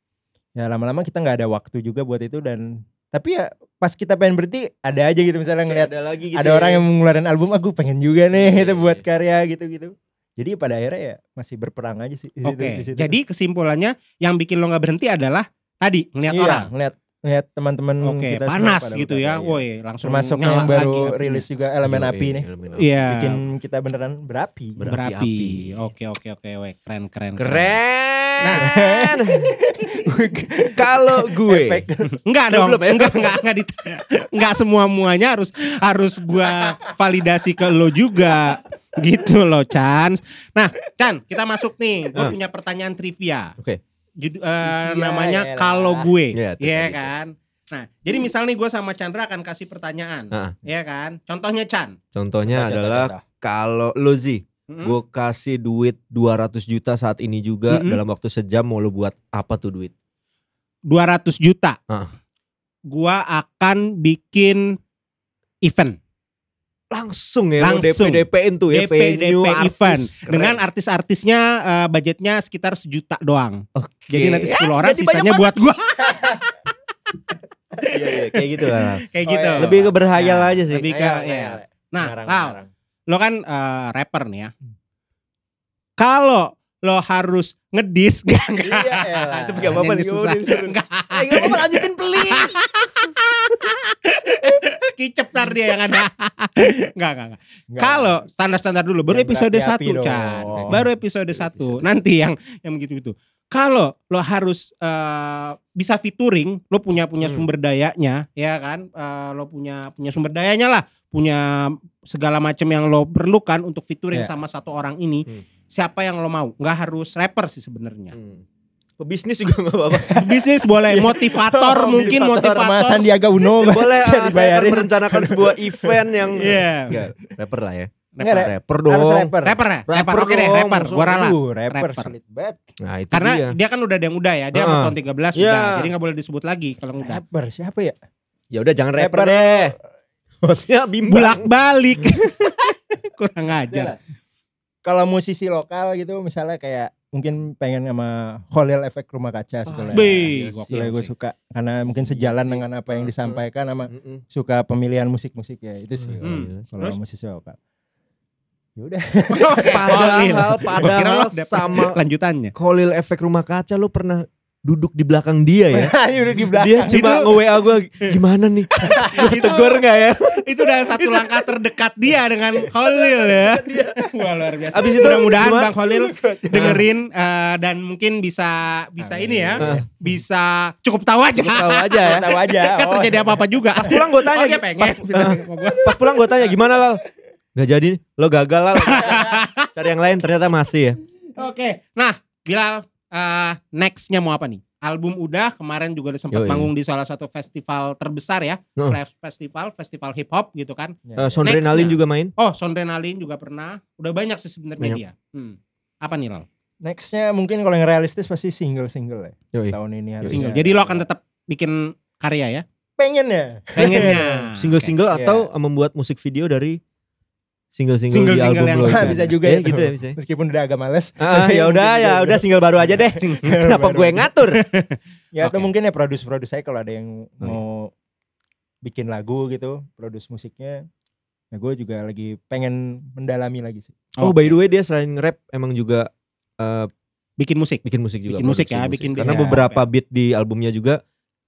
Ya lama-lama kita nggak ada waktu juga buat itu dan tapi ya pas kita pengen berhenti ada aja gitu misalnya ngeliat ada lagi gitu. ada ya. orang yang ngeluarin album aku pengen juga nih Iya, itu iya, buat iya. karya gitu-gitu. Jadi pada akhirnya ya masih berperang aja sih. di situ- Oke, di situ. jadi kesimpulannya yang bikin lo nggak berhenti adalah tadi ngeliat iya, orang. ngeliat ngeliat teman-teman Oke, kita panas gitu ya. iya. Woi, langsung nyala yang baru lagi rilis juga elemen api nih. Iya. Bikin kita beneran berapi. Ber- berapi. Berapi-api. Oke, oke, oke, weh. Keren, keren. Keren. Kalau gue. Enggak dong. belum ya? Enggak, enggak, enggak ditanya. Enggak semua muanya harus harus gua validasi ke lo juga. Gitu loh, Chan. Nah, Chan, kita masuk nih. Gue Ah. punya pertanyaan trivia. Oke. Judu- eh, Trivia, namanya elah. kalau gue, Iya, Iya gitu. kan. Nah, jadi misal nih gue sama Chandra akan kasih pertanyaan, Ah. ya kan? Contohnya Chan. Contohnya Contoh, adalah kalau lo Mm-mm. gue kasih duit 200 juta saat ini juga Mm-mm. dalam waktu sejam mau lo buat apa tuh duit? 200 juta. Ah. Gua akan bikin event Langsung ya lo Langsung. DP DP-in tuh ya DP venue DP artis. event Keren. dengan artis-artisnya eh, budgetnya sekitar sejuta doang. Oke. Jadi nanti 10 Ya, orang jadi banyak sisanya buat gua Iya, iya, kayak gitu lah. kayak Oh, gitu. iya. Lebih ke berhayal Nah, aja sih. Lebih ke ya. Nah, Ngarang, Lal, ngarang. Lo kan eh, rapper nih ya. Kalau lo harus ngedis enggak enggak. Iya, elah. Itu Nggak apa-apa nih, susah. disuruh. Enggak. Eh, gak apa-apa lanjutin please. Kicep tar dia yang ada. Enggak, enggak, enggak. Nggak. Kalau standar-standar dulu baru episode berapi-api 1, dong. Chan. Baru episode 1. Nanti yang yang begitu-gitu. Kalau lo harus eh, bisa featuring, lo punya punya Hmm. sumber dayanya, ya kan? Eh, lo punya punya sumber dayanya lah, punya segala macam yang lo perlukan untuk featuring Ya. sama satu orang ini. Hmm. Siapa yang lo mau? Nggak harus rapper sih sebenarnya. Hmm. Pebisnis juga gak apa-apa. Bisnis boleh, motivator mungkin Motivator sama motivator. Sandiaga Uno Boleh ah, saya akan merencanakan sebuah event yang Iya. Enggak, rapper lah ya. Rapper. Rap. Rapper dong. Harus rapper. Rapper ya? Rapper. Rapper Oke deh, rapper. Gua rala. Aduh, rapper, Rapper. sulit banget. Nah itu Karena dia. dia kan udah ada yang udah ya. Dia sama tahun 13 Iya. udah. Jadi gak boleh disebut lagi kalau udah. Rapper siapa ya? Ya udah jangan rapper, Rapper. deh. Hostnya bimbang. Bulak balik. Kurang ajar. Kalau musisi lokal gitu misalnya kayak mungkin pengen sama Khalil efek rumah kaca sebenarnya. Be, Gokil gokil gue suka karena mungkin sejalan sih. dengan apa yang disampaikan sama Mm-mm. suka pemilihan musik-musik ya itu sih Hmm. kalau musisi lokal. Ya udah. Padahal, padahal sama lanjutannya. Khalil efek rumah kaca lu pernah duduk di belakang dia ya? Udah di belakang. Dia cuma Itu- nge-WA gue gimana nih? Gua tegur gak ya? Itu udah satu langkah terdekat dia dengan Khalil ya. Wah luar biasa. Abis itu mudah-mudahan? Bang Khalil dengerin eh, dan mungkin bisa bisa ini ya, Ah. bisa cukup tahu aja. Gua tahu aja ya. Tahu aja. Kan Oh, terjadi apa-apa juga. Pas pulang gue tanya, Oh dia pengen. sama gua. pas pulang gue tanya gimana Lal? Gak jadi, lo gagal Lal. Cari yang lain ternyata masih ya. Oke, nah Bilal, eh, nextnya mau apa nih? Album udah, kemarin juga udah sempat manggung di salah satu festival terbesar ya, Oh. Flash Festival, festival hip hop gitu kan. Uh, ya. Sondrenalin Nextnya. juga main. Oh, Sondrenalin juga pernah. Udah banyak sih sebenarnya dia. Hmm. Apa nih Lal? Nextnya mungkin kalau yang realistis pasti single-single ya Yoi. tahun ini harusnya. Single. Jadi lo akan tetap bikin karya ya? pengen ya. Pengennya. Single-single Oke. atau membuat musik video dari single-single di Single-single album yang lo itu. bisa juga Eh, ya. gitu ya bisa. ya. Meskipun udah agak males. Ah, ya udah ya udah single baru aja deh. Kenapa gue ngatur? Ya atau Oke. mungkin ya produce-produce saya kalau ada yang iya. mau bikin lagu gitu, produce musiknya. Ya gue juga lagi pengen mendalami lagi sih. Oh, by the way dia selain rap emang juga eh, bikin musik. bikin musik juga. Bikin musik ya, bikin Karena beat. beberapa beat di albumnya juga